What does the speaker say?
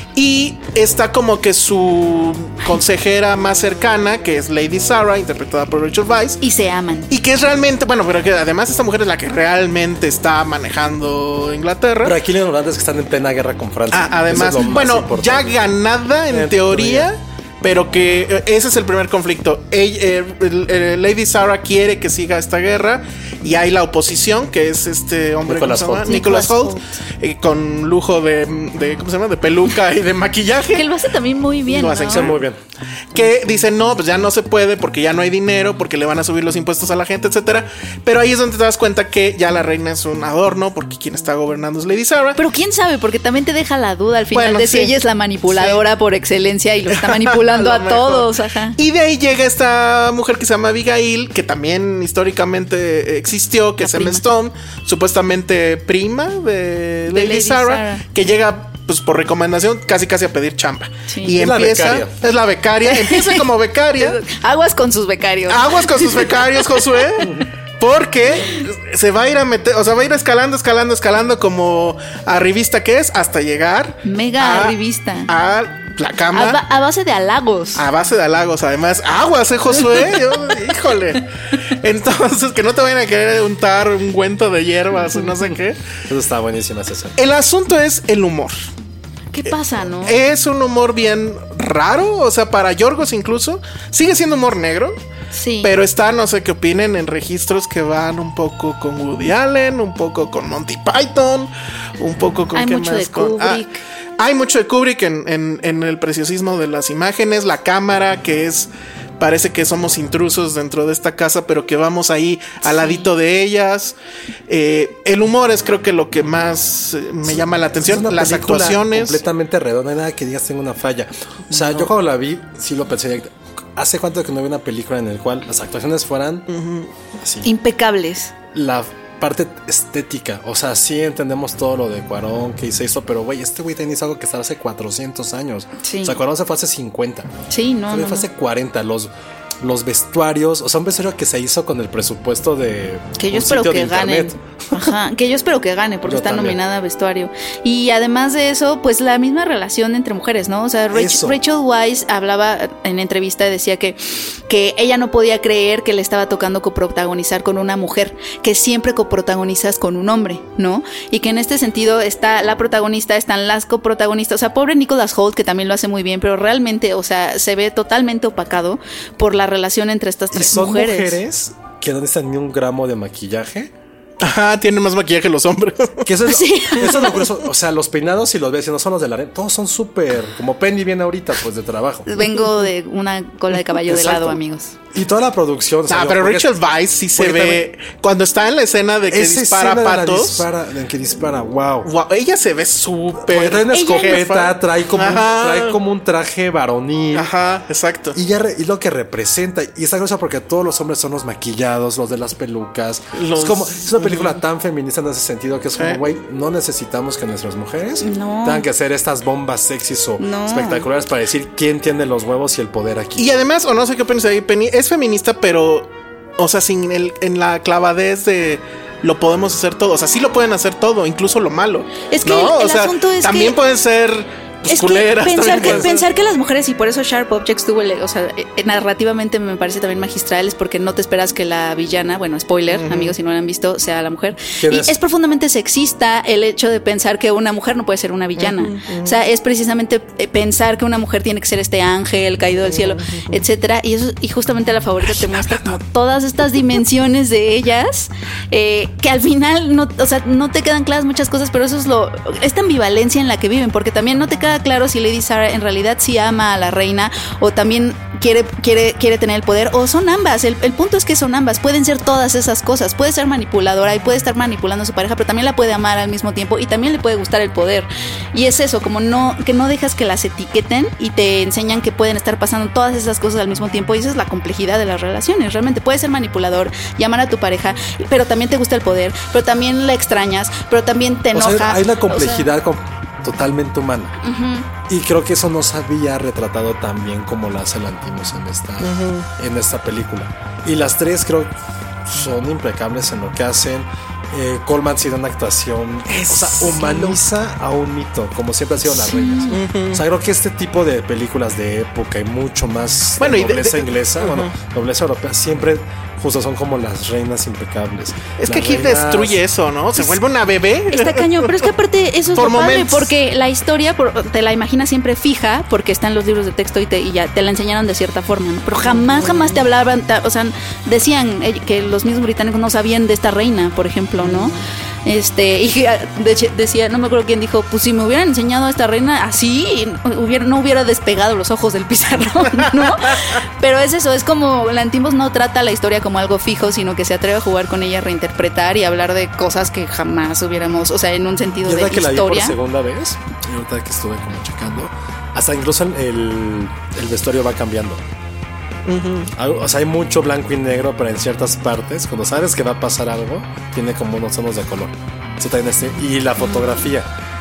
Y está como que su consejera más cercana, que es Lady Sarah, interpretada por Rachel Weisz. Y se aman. Y que es realmente, bueno, pero que además esta mujer es la que realmente está manejando Pero Inglaterra. aquí lo importante es que están en plena guerra con Francia. Ah, además, Eso es lo más bueno, ya importante. ganada en En teoría, pero que eh, ese es el primer conflicto. Ella- eh, el- el- Lady Sarah quiere que siga esta guerra y hay la oposición, que es este hombre, ¿cómo Nicholas se llama? Hoult. Nicholas Nicholas Holt, eh, con lujo de, de, ¿cómo se llama? De peluca y de maquillaje. Que lo hace también muy bien. Lo ¿no? hace Sí, muy bien. que dicen no, pues ya no se puede porque ya no hay dinero, porque le van a subir los impuestos a la gente, etcétera. Pero ahí es donde te das cuenta que ya la reina es un adorno porque quien está gobernando es Lady Sarah. Pero quién sabe, porque también te deja la duda al final Bueno, de si sí. ella es la manipuladora por excelencia y lo está manipulando a, lo mejor. todos. Ajá. Y de ahí llega esta mujer que se llama Abigail, que también históricamente existió, que La es Emma prima. Stone, supuestamente prima de Lady, Lady Sarah, Sarah. que llega pues por recomendación casi casi a pedir chamba. Sí. Y Es la empieza, becaria. es la becaria, empieza como becaria. Aguas con sus becarios. Aguas con sus becarios, Josué. Porque se va a ir a meter, o sea, va a ir escalando, escalando, escalando como arribista que es hasta llegar. Mega arribista. A la a, ba- cama. a base de halagos. A base de halagos, además. Aguas, eh, Josué. Yo- híjole. Entonces, que no te vayan a querer untar un cuento de hierbas o no sé qué. Eso está buenísima esa escena. El asunto es el humor. ¿Qué pasa, no? Es un humor bien raro, o sea, para Yorgos incluso. Sigue siendo humor negro. sí. Pero está, no sé qué opinen, en registros que van un poco con Woody Allen, un poco con Monty Python, un poco con... Hay ¿qué mucho más? de Con- ah, Kubrick. hay mucho de Kubrick en, en- en el preciosismo de las imágenes, la cámara que es... Parece que somos intrusos dentro de esta casa, pero que vamos ahí al ladito de ellas. Eh, el humor es creo que lo que más eh, me llama la atención. Es una Las película actuaciones. Completamente redonda, nada que digas tengo una falla. O sea, yo cuando la vi, sí lo pensé. directo. ¿Hace cuánto que no vi una película en la cual las actuaciones fueran así? Impecables. la parte estética. O sea, sí entendemos todo lo de Cuarón que hizo esto, pero güey, este güey tenía algo que estar hace 400 años. Sí. O sea, Cuarón se fue hace 50. Sí, no. Se no, fue no. hace 40. Los, los vestuarios, o sea, un vestuario que se hizo con el presupuesto de. Que yo un espero sitio de que gane. internet. Ajá, que yo espero que gane porque Yo está también. nominada a vestuario. Y además de eso, pues la misma relación entre mujeres, ¿no? O sea, Rach- Eso. Rachel, Weisz hablaba en entrevista y decía que, que ella no podía creer que le estaba tocando coprotagonizar con una mujer, que siempre coprotagonizas con un hombre, ¿no? Y que en este sentido está la protagonista, están las coprotagonistas. O sea, pobre Nicholas Holt, que también lo hace muy bien, pero realmente, o sea, se ve totalmente opacado por la relación entre estas Y tres son mujeres. mujeres. que no necesitan ni un gramo de maquillaje. Ajá, tienen más maquillaje que los hombres. Que eso es, Sí. eso es lo curioso. O sea, los peinados y los ves, y no son los de la arena. Todos son súper. Como Penny viene ahorita, pues de trabajo. Vengo de una cola de caballo de Exacto. lado, amigos. Y toda la producción. o sea, Ah, digo, pero porque- Rachel Vice sí se porque ve. Cuando está en la escena de que Esa dispara escena de la patos. dispara- en que dispara, wow. guau, ella se ve Porque súper. trae una Ella no- escopeta, trae como, un, Ajá. trae como un traje varonil. Ajá, exacto. Y ya re- y lo que representa. Y está gruesa porque todos los hombres son los maquillados, los de las pelucas. Los- Eh. Es como, es una película tan feminista en ese sentido que es como, Sí. güey, no necesitamos que nuestras mujeres No. tengan que hacer estas bombas sexys o No. espectaculares para decir quién tiene los huevos y el poder aquí. Y además, o no sé qué opinas ahí, Penny, es feminista, pero, o sea, sin el, en la clavadez de lo podemos hacer todo. O sea, sí lo pueden hacer todo, incluso lo malo. Es que el- el asunto es también que- pueden ser pues, Es que culeras. pensar, también que pueden ser- pensar que las mujeres, y por eso Sharp Objects tuvo, el- o sea, eh, narrativamente me parece también magistral, es porque no te esperas que la villana, bueno, spoiler, amigos, si no la han visto, sea la mujer. ¿Quién Y es? es? profundamente sexista el hecho de pensar que una mujer no puede ser una villana. O sea, es precisamente eh, pensar que una mujer tiene que ser este ángel caído del cielo, etcétera. Y eso, y justamente la favorita te muestra como todas estas dimensiones de ellas, eh, que al final no, o sea, no te quedan claras muchas cosas, pero eso es lo, esta ambivalencia en la que viven, porque también no te queda claro si Lady Sarah en realidad sí ama a la reina o también quiere, quiere, quiere tener el poder, o son ambas. El, el punto es que son ambas, pueden ser todas esas cosas. Puede ser manipuladora y puede estar manipulando a su pareja, pero también la puede amar al mismo tiempo y también le puede gustar el poder. Y es eso, como no, que no dejas que las etiqueten y te enseñan que pueden estar pasando todas esas cosas al mismo tiempo. Y esa es la complejidad de las relaciones. Realmente puedes ser manipulador, llamar a tu pareja, pero también te gusta el poder, pero también la extrañas, pero también te O sea, enoja. hay O una sea, complejidad com- totalmente humana. Y creo que eso no se había retratado tan bien como la hace Lantimos en esta, en esta película. Y las tres creo son impecables en lo que hacen. Eh, Coleman sido una actuación, o sea, humaniza a un mito, como siempre ha sido las reinas. O sea, creo que este tipo de películas de época y mucho más Bueno, de y de- nobleza de- inglesa, bueno, nobleza europea, siempre justo son como las reinas impecables. Es que Las aquí reinas- destruye eso, ¿no? Se vuelve una bebé. Está cañón, pero es que aparte eso es Por lo padre, momentos. porque la historia por- te la imaginas siempre fija, porque está en los libros de texto y, te, y ya te la enseñaron de cierta forma, ¿no? pero jamás, jamás te hablaban, ta- o sea, decían eh, que los mismos británicos no sabían de esta reina, por ejemplo, ¿no? Este, y que, ah, de- decía, no me acuerdo quién dijo, pues si me hubieran enseñado a esta reina así, hubiera, no hubiera despegado los ojos del pizarrón, ¿no? Pero es eso, es como Lantimos no trata la historia como algo fijo, sino que se atreve a jugar con ella, reinterpretar y hablar de cosas que jamás hubiéramos, o sea, en un sentido Y de ahorita que la vi por historia. segunda vez, y ahorita que estuve como checando, hasta incluso el, el, el vestuario va cambiando. Algo- O sea, hay mucho blanco y negro, pero en ciertas partes, cuando sabes que va a pasar algo, tiene como unos tonos de color. Eso también es- y la fotografía,